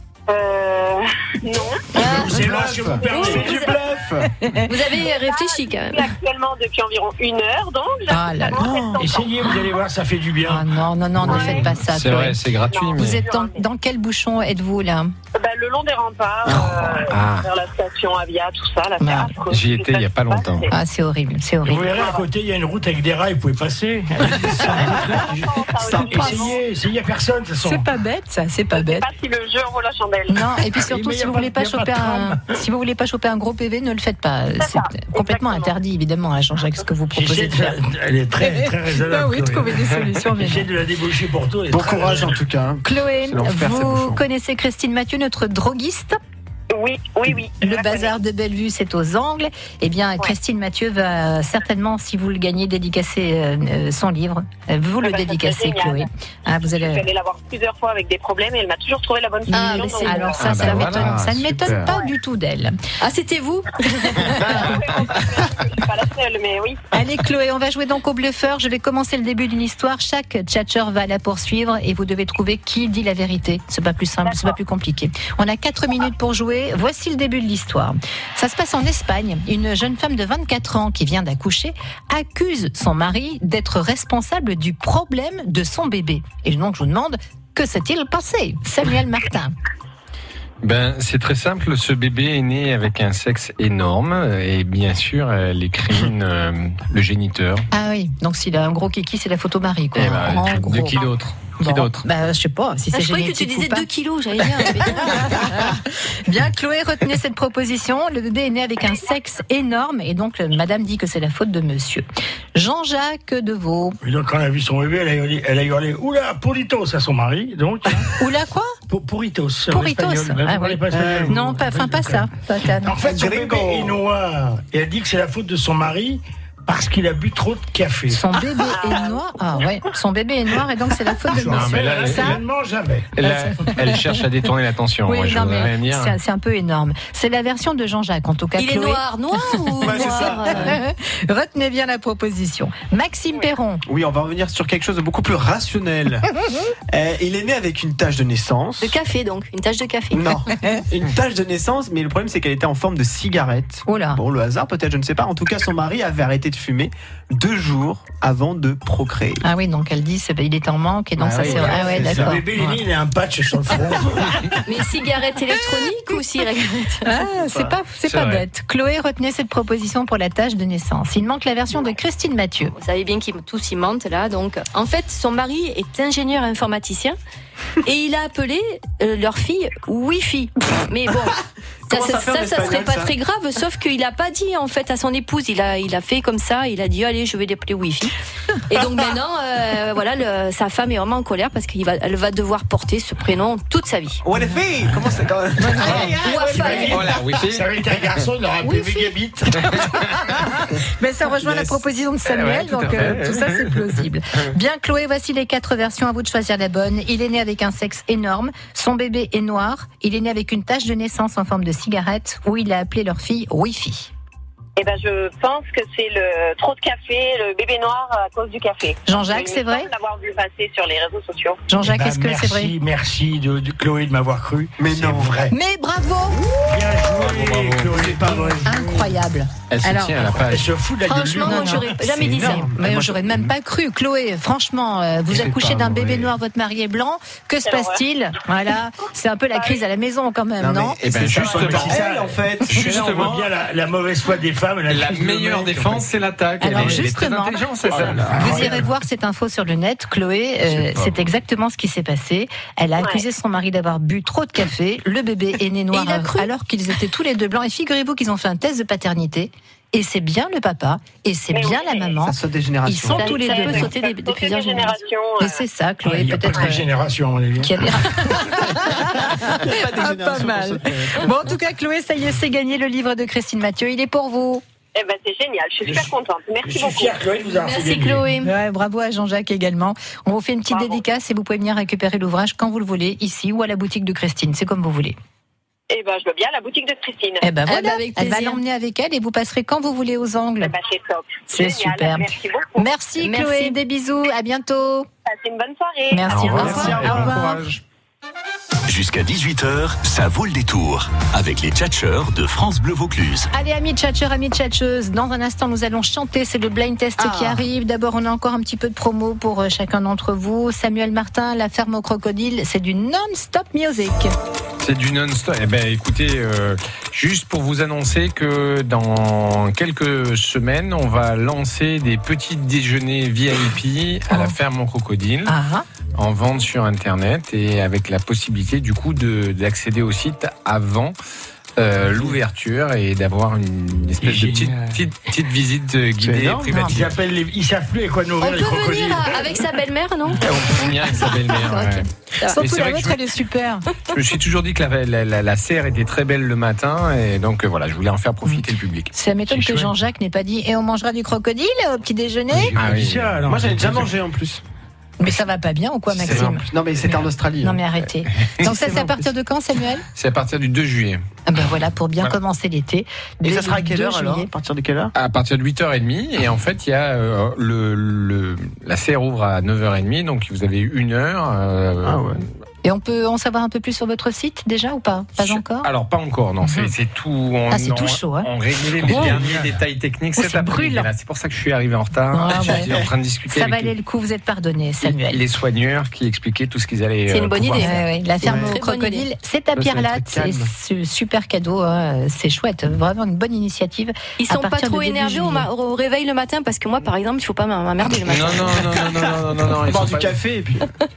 Euh, non. C'est là, si vous permettez. bluff. meuf Vous avez réfléchi quand même. Actuellement, depuis environ une heure, donc. Ah là là. Essayez, vous allez voir, ça fait du bien. Ah non, non, non, ne faites pas ça. C'est Chloé. vrai, c'est gratuit, mais- Vous êtes dans, dans quel bouchon êtes-vous là Bah, le long des remparts, euh, Ah. vers la station Avia, tout ça, la Ah. terrasse. J'y étais il n'y a pas longtemps. Ah, c'est horrible, c'est Vous horrible. verrez à côté, il y a une route avec des rails, vous pouvez passer. Allez-y, c'est un petit truc. Essayez, essayez, il n'y a personne de toute façon. C'est pas bête, ça, c'est pas bête. Si le jeu envoie la chandelle. Non, et puis Ah, Oui, surtout, mais y si a vous pas- voulez pas y a pas de choper un, trame. si vous voulez pas choper un gros PV, ne le faites pas. C'est complètement interdit, évidemment, à Jean-Jacques, ce que vous proposez J'essaie de de faire. la- Elle est très, très raisonnable. Bah oui, de Chloé. trouver des solutions, mais J'essaie de la débaucher pour toi. elle est Bon très courage en raisonnable. tout cas. hein. Chloé, C'est l'enfer, ces vous bouchons. connaissez Christine Mathieu, notre droguiste Oui, oui, oui. Le bazar de Bellevue, c'est aux Angles. Eh bien, Christine Mathieu va certainement, si vous le gagnez, dédicacer euh, euh, son livre. Euh, Vous le bah, ça serait dédicacez, génial. Chloé. Ah, vous Je suis allez. allée la voir plusieurs fois avec des problèmes et elle m'a toujours trouvé la bonne solution. Ah, mais c'est- donc, alors euh, ça, Ah, ça, bah m'étonne- voilà, ça ne m'étonne super. pas du tout d'elle. Ah, c'était vous pas la seule, mais oui. Allez Chloé, on va jouer donc au bluffeur. Je vais commencer le début d'une histoire. Chaque tchatcher va la poursuivre et vous devez trouver qui dit la vérité. C'est pas plus simple, c'est pas plus compliqué. On a 4 minutes pour jouer. Voici le début de l'histoire. Ça se passe en Espagne. Une jeune femme de 24 ans qui vient d'accoucher accuse son mari d'être responsable du problème de son bébé. Et donc je vous demande, que s'est-il passé Samuel Martin. Ben, c'est très simple. Ce bébé est né avec un sexe énorme et bien sûr, elle écrimine euh, le géniteur. Ah oui, donc s'il a un gros kiki, c'est la photo Marie. Quoi. Eh ben, En de gros. qui d'autre Qui Bon, d'autre bah, je sais pas. Si Ah, c'est Je croyais que tu génétique ou disais pas. 2 kilos, j'allais dire. Bien, Chloé, retenez cette proposition. Le bébé est né avec un sexe énorme et donc euh, madame dit que c'est la faute de monsieur. Jean-Jacques Deveau. Et donc, quand elle a vu son bébé, elle a hurlé, elle a hurlé Oula, Puritos à son mari, donc. Oula, quoi Pou- Puritos. en Pourritos. espagnol. Mais Ah vous parlez oui. pas espagnol, vous. Non, pas, enfin, pas ça. Pas ça, non. En fait, son bébé est noir. Et elle dit que c'est la faute de son mari parce qu'il a bu trop de café. Son bébé est noir. Ah ouais, son bébé est noir et donc c'est la faute de Je Non, mais monsieur. là, elle- Ça, ne mange jamais. Elle, elle cherche à détourner l'attention. Moi, oui, je non, voudrais rien mais dire. c'est c'est un peu énorme. C'est la version de Jean-Jacques, en tout cas. Il est Chloé. noir, noir ou Ouais, c'est ça. noir euh, Retenez bien la proposition. Maxime Perron. Oui, on va revenir sur quelque chose de beaucoup plus rationnel. Euh, il est né avec une tache de naissance. De café, donc. Une tache de café. Non, une tache de naissance, mais le problème c'est qu'elle était en forme de cigarette. Oh là. Bon, le hasard peut-être, je ne sais pas. En tout cas, son mari avait arrêté de fumer deux jours avant de procréer. Ah oui, donc elle dit, c'est- il est en manque et donc Ah ça oui, c'est. Ah ouais, c'est ça. Le d'accord. bébé, il est né, il a un patch sur le front. Mais cigarette électronique ou cigarette Ah, Bah, c'est pas, c'est C'est pas vrai. bête. Chloé, retenez cette proposition pour la tâche de naissance. Il manque la version de Christine Mathieu. Vous savez bien qu'ils tous y mentent là. Donc, en fait, son mari est ingénieur informaticien et il a appelé euh, leur fille Wi-Fi. Mais bon, ça, Comment ça ça, fait en ça, ça espagnol, serait pas ça très grave. Sauf qu'il a pas dit en fait à son épouse. Il a, il a fait comme ça. Il a dit allez, je vais l'appeler Wi-Fi. Et donc maintenant, euh, voilà, le- sa femme est vraiment en colère parce qu'elle va, elle va devoir porter ce prénom toute sa vie. Ouais, les filles Comment c'est quand même Wafa. Ah, Voilà, oui, Ça avait été un Oh, garçon, il aurait appelé Megabit. Mais ça rejoint la proposition Ah de Samuel, Ouais, tout à donc fait. euh, tout ça c'est plausible. Bien, Chloé, voici les quatre versions. À vous de choisir la bonne. Il est né avec un sexe énorme. Son bébé est noir. Il est né avec une tache de naissance en forme de cigarette où il a appelé leur fille Wi-Fi. Eh ben, je pense que c'est le trop de café, le bébé noir à cause du café. Jean-Jacques, Il me c'est vrai semble l'avoir vu passer sur les réseaux sociaux. Jean-Jacques, Eh ben, est-ce que c'est vrai Merci, merci de, de- Chloé de m'avoir cru. Mais c'est non. vrai. Mais bravo Bien joué, Bravo, bravo. Chloé. Pas vrai. Incroyable. Elle se Alors, tient à la Elle page. se fout de la gueule de lui. Franchement, moi, j'aurais jamais dit ça. énorme. Mais Moi, j'aurais même pas cru. Chloé, franchement, euh, vous C'est accouchez pas d'un bébé vrai. noir, votre mari est blanc. Que se passe-t-il Voilà, c'est un peu la crise à la maison quand même, non, Eh ben, Ouais, mais justement, si ça, Elle, en fait. Là, on voit justement, bien la, la mauvaise foi des femmes. La, la crise de meilleure mec, en défense, c'est l'attaque. Elle Alors, est- elle est très justement. intelligente, c'est Oh là ça. là. Vous Incroyable. irez voir cette info sur le net, Chloé. euh, C'est pas c'est bon. exactement ce qui s'est passé. Elle a Ouais. accusé son mari d'avoir bu trop de café. Le bébé est né noir il a cru. alors qu'ils étaient tous les deux blancs. Et figurez-vous qu'ils ont fait un test de paternité. Et c'est bien le papa et c'est Mais bien oui, la mais maman. Ça saute des Ils générations. sont tous les Ça deux peut blancs. sauter des- des plusieurs générations. générations. euh, Et c'est ça, fait. Ouais, Chloé. Il y a pas Peut-être de euh, génération, à mon avis. qu'il y a des- pas des Ah, générations pas pour mal. Bon, en tout cas, Chloé, ça y est, c'est gagné le livre de Christine Mathieu. Il est pour vous. Eh ben, c'est génial. Je suis Je super suis- contente. Je Merci suis beaucoup. fier, Chloé, de vous avoir fait Merci gagner. Chloé. Ouais, bravo à Jean-Jacques également. On vous fait une petite Bravo. dédicace et vous pouvez venir récupérer l'ouvrage quand vous le voulez, ici ou à la boutique de Christine. C'est comme vous voulez. Eh ben, je veux bien la boutique de Christine. Eh ben Ah voilà, bah avec elle va plaisir. l'emmener avec elle et vous passerez quand vous voulez aux Eh angles. ben, c'est top. C'est Génial. super. Merci beaucoup. Merci, Merci. Chloé, des bisous, à bientôt. Passez une bonne soirée. Merci, Au revoir. au revoir. Merci, Au bon revoir. courage. Jusqu'à 18h, ça vaut le détour. Avec les tchatcheurs de France Bleu Vaucluse. Allez, amis tchatcheurs, amis tchatcheuses, dans un instant, nous allons chanter. C'est le blind test qui arrive. D'abord, on a encore un petit peu de promo pour euh, chacun d'entre vous. Samuel Martin, La ferme au crocodile, c'est du non-stop music. C'est du non-stop. Eh ben, écoutez, euh, juste pour vous annoncer que dans quelques semaines, on va lancer des petits déjeuners VIP à la Oh. ferme en crocodile. Ah En vente sur internet et avec la possibilité du coup de- d'accéder au site avant euh, l'ouverture et d'avoir une espèce de petite, petite, petite visite euh, guidée et Ils, privative. appellent les- ils savent plus à quoi nourrir On les peut crocodiles. venir Ah, euh, avec sa belle-mère, non On vient avec sa belle-mère. ouais. Mais Surtout c'est la vrai que vôtre, je me- elle est super. je me suis toujours dit que la, la, la- la serre était très belle le matin et donc euh, voilà, je voulais en faire profiter le public. Ça m'étonne que Jean-Jacques n'ait pas dit Et on mangera du crocodile euh, au petit déjeuner Ah oui. Moi, j'avais déjà mangé en plus. Mais ça va pas bien ou quoi, Maxime Non, mais c'était en Australie. hein. Non, mais arrêtez. Donc, ça, c'est à partir de quand, Samuel C'est à partir du 2 juillet. Ah ben voilà, pour bien Voilà. commencer l'été. Et Dès ça le sera à quelle 2 heure, alors juillet. partir de quelle heure À partir de 8h30 et en fait il y a euh, le, le- la serre ouvre à 9h30 donc vous avez une heure. euh, Et on peut en savoir un peu plus sur votre site déjà ou pas Pas encore Alors pas encore non, c'est c'est tout on, Ah, c'est on- tout chaud, hein. on réglait les Oh. derniers détails techniques Oh, cet ça après-midi. brûle. là. C'est pour ça que je suis arrivé en retard. Ah, ouais. J'étais en train de discuter Ça avec valait le coup, vous êtes pardonné, les, Samuel. les soigneurs qui expliquaient tout ce qu'ils allaient euh, pouvoir faire. Ouais, ouais, La ferme Ouais. au crocodile, c'est Ça, à c'est Pierre-Latte. très C'est calme. ce super cadeau, hein, c'est chouette. Vraiment une bonne initiative. Ils À sont pas partir de trop début énervés au, juillet. ma- au réveil le matin parce que moi, par exemple, il faut pas m'emmerder Non, le matin. non, non, non, non, non, non, non. ils Boire sont du pas- café et puis. Non,